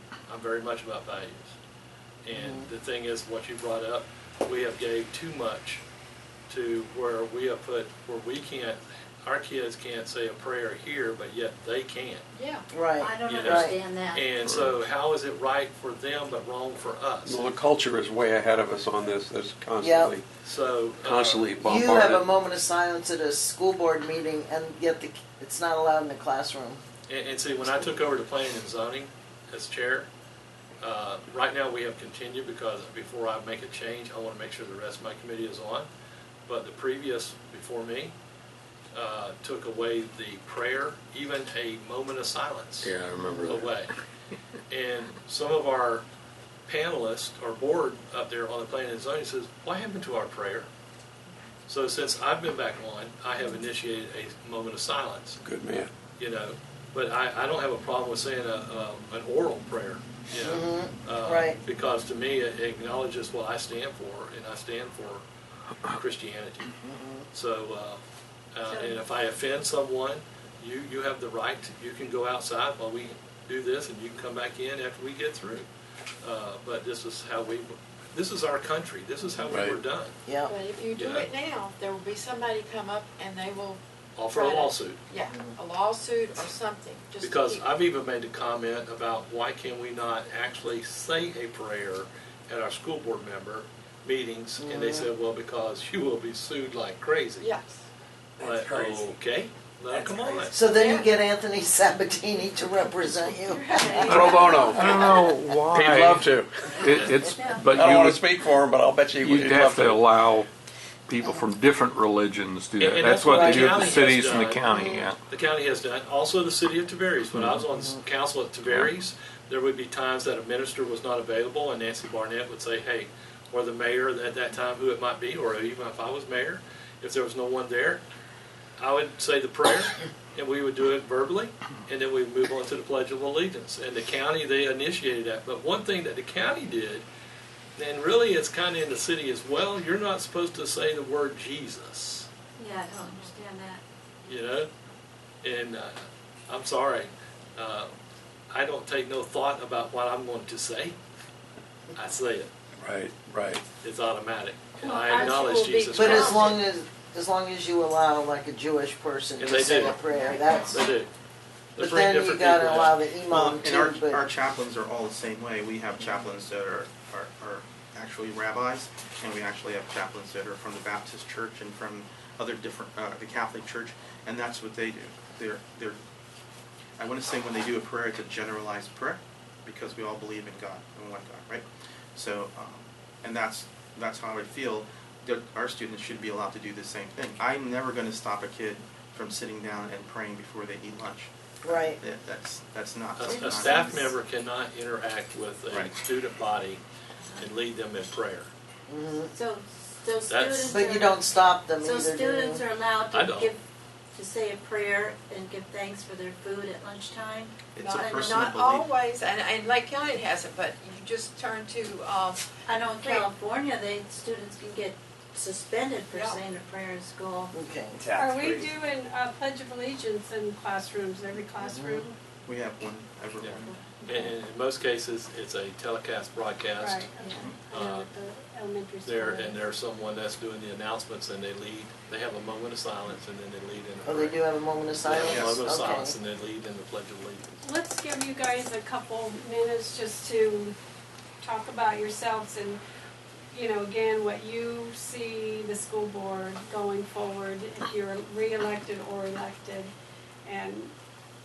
I'm very much about values. And the thing is, what you brought up, we have gave too much to where we have put, where we can't, our kids can't say a prayer here, but yet they can. Yeah. Right. I don't Yeah. understand that. And so how is it right for them but wrong for us? Well, the culture is way ahead of us on this, that's constantly, So. uh, constantly bombarded. You have a moment of silence at a school board meeting, and yet the, it's not allowed in the classroom. And, and see, when I took over the planning and zoning as chair, uh, right now we have continued because before I make a change, I want to make sure the rest of my committee is on. But the previous, before me, uh, took away the prayer, even a moment of silence Yeah, I remember that. away. And some of our panelists or board up there on the planning and zoning says, what happened to our prayer? So since I've been back on, I have initiated a moment of silence Good man. you know. But I, I don't have a problem with saying a, a, an oral prayer, you know, uh, right. because to me it acknowledges what I stand for, and I stand for Christianity. So, uh, uh, and if I offend someone, you you have the right. To, you can go outside while we do this, and you can come back in after we get through. Uh, but this is how we. This is our country. This is how we were Right. done. Yeah. But if you do Yeah. it now, there will be somebody come up and they will, Offer a Right. lawsuit. yeah, Mm-hmm. a lawsuit or something, just to Because keep- I've even made a comment about why can we not actually say a prayer at our school board member meetings? And they Mm-hmm. said, well, because you will be sued like crazy. Yes. Like, Okay, now come on. So then you get Anthony Sabatini to represent you. Pro I bono, don't know why. he'd love to. It, it's Yeah. I but don't you wanna would, speak for him, but I'll bet you he would you'd he'd have love to to. allow people from different religions to do And- that. and That's what they do at county the has cities and the done. county. Yeah. The county has done, also the city of Tiberias. When I was on s- council at Tiberias, there would be times that a minister was not available and Nancy Barnett would say, hey, or the mayor at that time, who it might be, or even if I was mayor, if there was no one there, I would say the prayer, and we would do it verbally, and then we'd move on to the Pledge of Allegiance. And the county, they initiated that. But one thing that the county did, and really it's kind of in the city as well, you're not supposed to say the word Jesus, Yeah, I don't understand that. you know? And uh, I'm sorry, uh, I don't take no thought about what I'm going to say. I say it, Right, right. it's automatic. And Well, ours I will acknowledge be- Jesus But as Christ. long as, as long as you allow like a Jewish person And to they say do. a prayer, that's, They do. but There's three then you different gotta people. allow the Well, imam and our, too, but. our chaplains are all the same way. We have chaplains that are, are, are actually rabbis, and we actually have chaplains that are from the Baptist Church and from other different, uh, the Catholic Church, and that's what they do. They're, they're, I want to say when they do a prayer, it's a generalized prayer, because we all believe in God, in one God, right? So, um, and that's, that's how I feel that our students should be allowed to do the same thing. I'm never going to stop a kid from sitting down and praying before they eat lunch. Right. That- That's, that's not. A, a something staff I- member cannot interact with a Right. student body and lead them in prayer. So, so That's- students are. But you don't stop them So either, do you? students are allowed I to don't. give, to say a prayer and give thanks for their food at lunchtime? It's a Not- personal Not belief. always, and, and Lake County has it, but you just turn to, um, I know in Right. California, they, students can get suspended for Yeah. saying a prayer in school. Okay. Are we doing uh, Pledge of Allegiance in classrooms, every Mhm. classroom? We have one, everyone. And in most cases, it's a telecast broadcast. Right, okay. I know at the elementary school. Uh, There, and there's someone that's doing the announcements and they lead, they have a moment of silence and then they lead in a Oh, they prayer. do have a moment of They have silence? a moment of Okay. silence and they lead in the Pledge of Allegiance. Let's give you guys a couple minutes just to talk about yourselves and, you know, again, what you see the school board going forward, if you're re-elected or elected, and